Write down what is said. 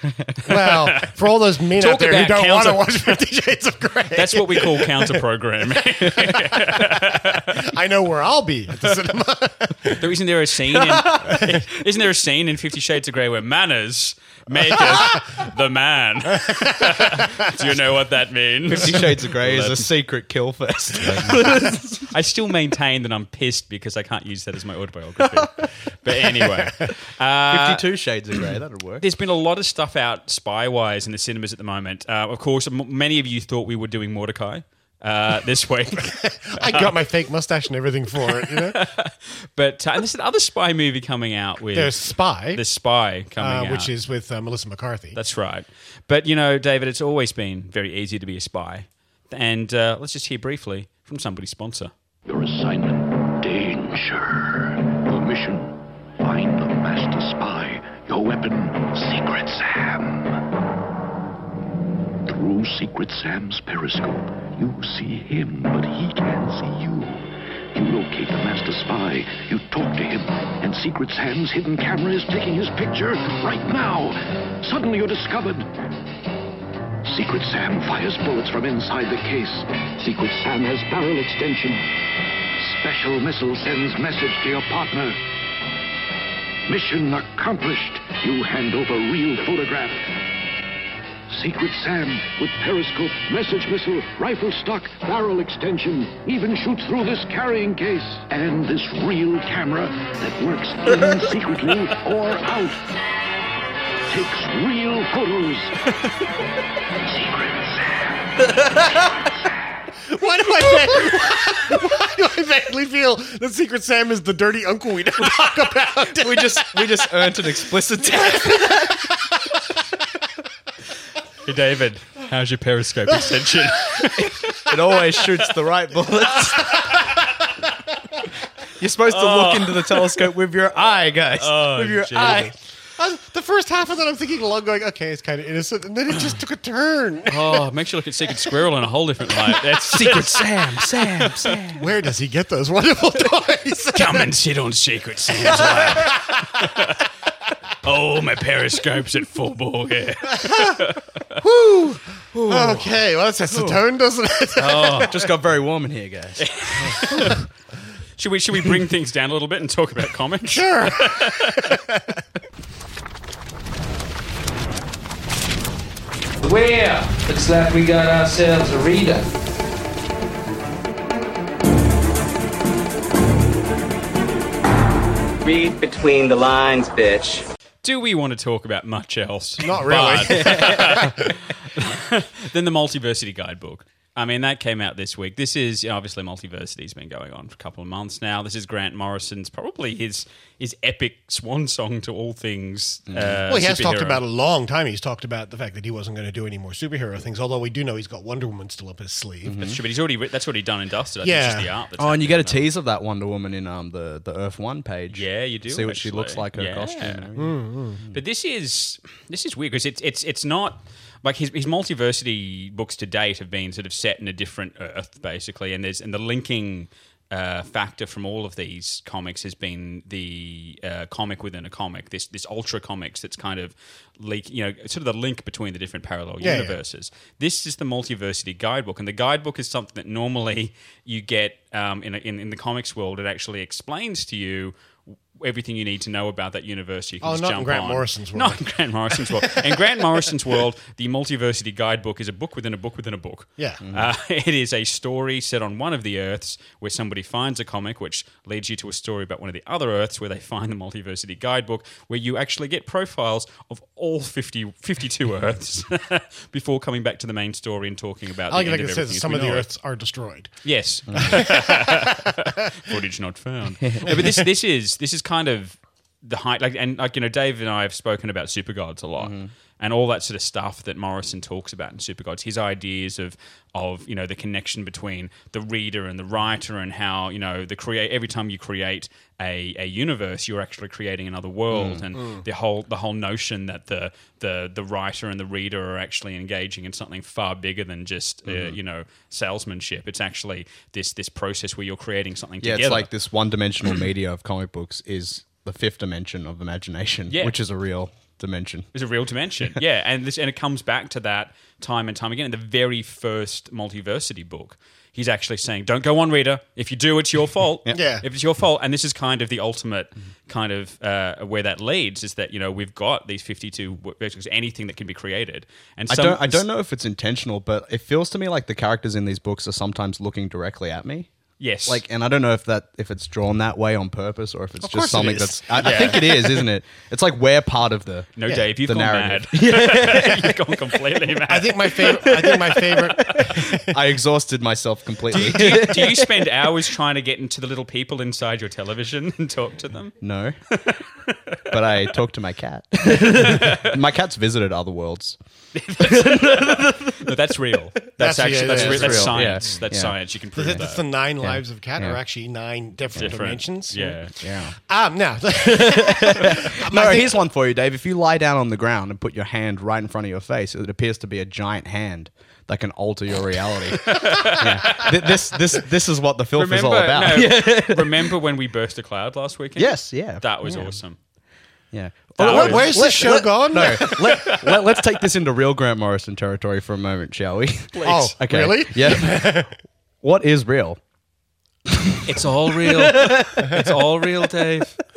Well, for all those men Talk out there who about don't want counter- to watch Fifty Shades of Grey, That's what we call counter programming. I know where I'll be at the cinema. There isn't there a scene? In, isn't there a scene in Fifty Shades of Grey where manners make it the man? Do you know what that means? Fifty Shades of Grey is a secret kill fest. I still maintain that I'm pissed because I can't use that as my autobiography. But anyway, Fifty-two Shades of Grey. That'll work. there's been a lot of stuff out spy wise in the cinemas at the moment. Uh, of course, m- many of you thought we were doing Mordecai uh, this week. I got my fake mustache and everything for it. You know, But uh, there's another spy movie coming out with there's Spy, The Spy coming uh, out. which is with uh, Melissa McCarthy. That's right. But you know, David, it's always been very easy to be a spy. And uh, let's just hear briefly from somebody's sponsor. Your assignment, danger. Your mission, find the master spy. Your weapon, Secret Sam. Through Secret Sam's periscope, you see him, but he can see you. You locate the master spy, you talk to him, and Secret Sam's hidden camera is taking his picture right now. Suddenly you're discovered. Secret Sam fires bullets from inside the case. Secret Sam has barrel extension. Special missile sends message to your partner. Mission accomplished. You hand over real photograph. Secret Sam with periscope, message missile, rifle stock, barrel extension, even shoots through this carrying case and this real camera that works in secretly or out. Takes real photos. Why do I? Vaguely, why do I vaguely feel that Secret Sam is the dirty uncle we don't talk about? we just we just earned an explicit tag. Hey, David, how's your Periscope extension? It always shoots the right bullets. Oh. You're supposed to look into the telescope with your eye, guys. Oh, with your Jesus. eye. Uh, the the first half of that, I'm thinking along, going, okay, it's kind of innocent, and then it just took a turn. Oh, it makes you look at Secret Squirrel in a whole different light. That's Secret Sam, Sam, Sam. Where does he get those wonderful toys? come and sit on Secret Sam's lap. oh, my periscope's at full bore here. okay, well, that sets the tone, doesn't it? Oh, Oh, Just got very warm in here, guys. Should we should we bring things down a little bit and talk about comics? sure. Well, looks like we got ourselves a reader. Read between the lines, bitch. Do we want to talk about much else? Not really. Then the Multiversity Guidebook. I mean, that came out this week. This is obviously Multiversity's been going on for a couple of months now. This is Grant Morrison's probably his his epic swan song to all things. Mm. Uh, Well, he has talked superhero. about a long time. He's talked about the fact that he wasn't going to do any more superhero things. Although we do know he's got Wonder Woman still up his sleeve. That's true, but he's already writ- that's already done and dusted. I think Yeah. it's just the art. That's Oh, and you happening get a now. tease of that Wonder Woman in um the, the Earth One page. Yeah, you do. See what she actually. looks like her Yeah. costume. and everything. Hmm. But this is this is weird because it's it's it's not like his his multiversity books to date have been sort of set in a different e-, Earth basically, and there's and the linking. Uh, factor from all of these comics has been the uh, comic within a comic. This this ultra comics that's kind of leak, you know, sort of the link between the different parallel Yeah, yeah. universes. This is the multiversity guidebook, and the guidebook is something that normally you get um, in, a, in in the comics world. It actually explains to you everything you need to know about that universe. You can Oh, just not in jump Grant on. Morrison's world. Not in Grant Morrison's world. In Grant Morrison's world, the Multiversity Guidebook is a book within a book within a book. Yeah. Uh, it is a story set on one of the Earths where somebody finds a comic, which leads you to a story about one of the other Earths where they find the Multiversity Guidebook, where you actually get profiles of all 50, 52 Earths before coming back to the main story and talking about I like the that end it of everything. says that as some we of the know it. Earths are destroyed. Yes. Footage not found. No, but this this is this is kind of the height. Like and like you know, Dave and I have spoken about super gods a lot. And all that sort of stuff that Morrison talks about in Super Gods, his ideas of, of you know the connection between the reader and the writer, and how you know the create every time you create a, a universe, you're actually creating another world, and the whole the whole notion that the the the writer and the reader are actually engaging in something far bigger than just uh, you know salesmanship. It's actually this this process where you're creating something Yeah, together. it's like this one dimensional media of comic books is the fifth dimension of imagination, Yeah. which is a real dimension. It's a real dimension. yeah, and this and it comes back to that time and time again. In the very first multiversity book, he's actually saying, "Don't go on, reader. If you do, it's your fault. Yeah. if it's your fault." And this is kind of the ultimate kind of uh, where that leads is that you know we've got these fifty-two w- basically anything that can be created, and I some- don't I don't know if it's intentional, but it feels to me like the characters in these books are sometimes looking directly at me. Yes, Like, and I don't know if that if it's drawn that way on purpose or if it's course just it something is. that's. I, I think it is, isn't it? It's like we're part of the. no, Dave, you've the gone narrative. mad. you've gone completely mad. I think my favorite. I think my favorite. I exhausted myself completely. do you, do you spend hours trying to get into the little people inside your television and talk to them? no, but I talked to my cat. my cat's visited other worlds. No, that's real. That's, That's- yeah, actually yeah, that's, yeah, real. it's that's real. science. Yeah. That's Yeah. science. You can prove That's that. the nine lives of cat are Yeah. actually nine different, Different. dimensions. Yeah. Yeah. Um. Now, No, here's one for you, Dave. If you lie down on the ground and put your hand right in front of your face, it appears to be a giant hand that can alter your reality. Yeah. Th- This, this, this is what the filth is Remember, all about. no, remember when we burst a cloud last weekend? Yes, yeah. That was awesome. Yeah. That Well, was- where's the let- show let- gone? No, let, let, us take this into real Grant Morrison territory for a moment, shall we? Oh, really? Yeah. what is real? It's all real. it's all real, Dave.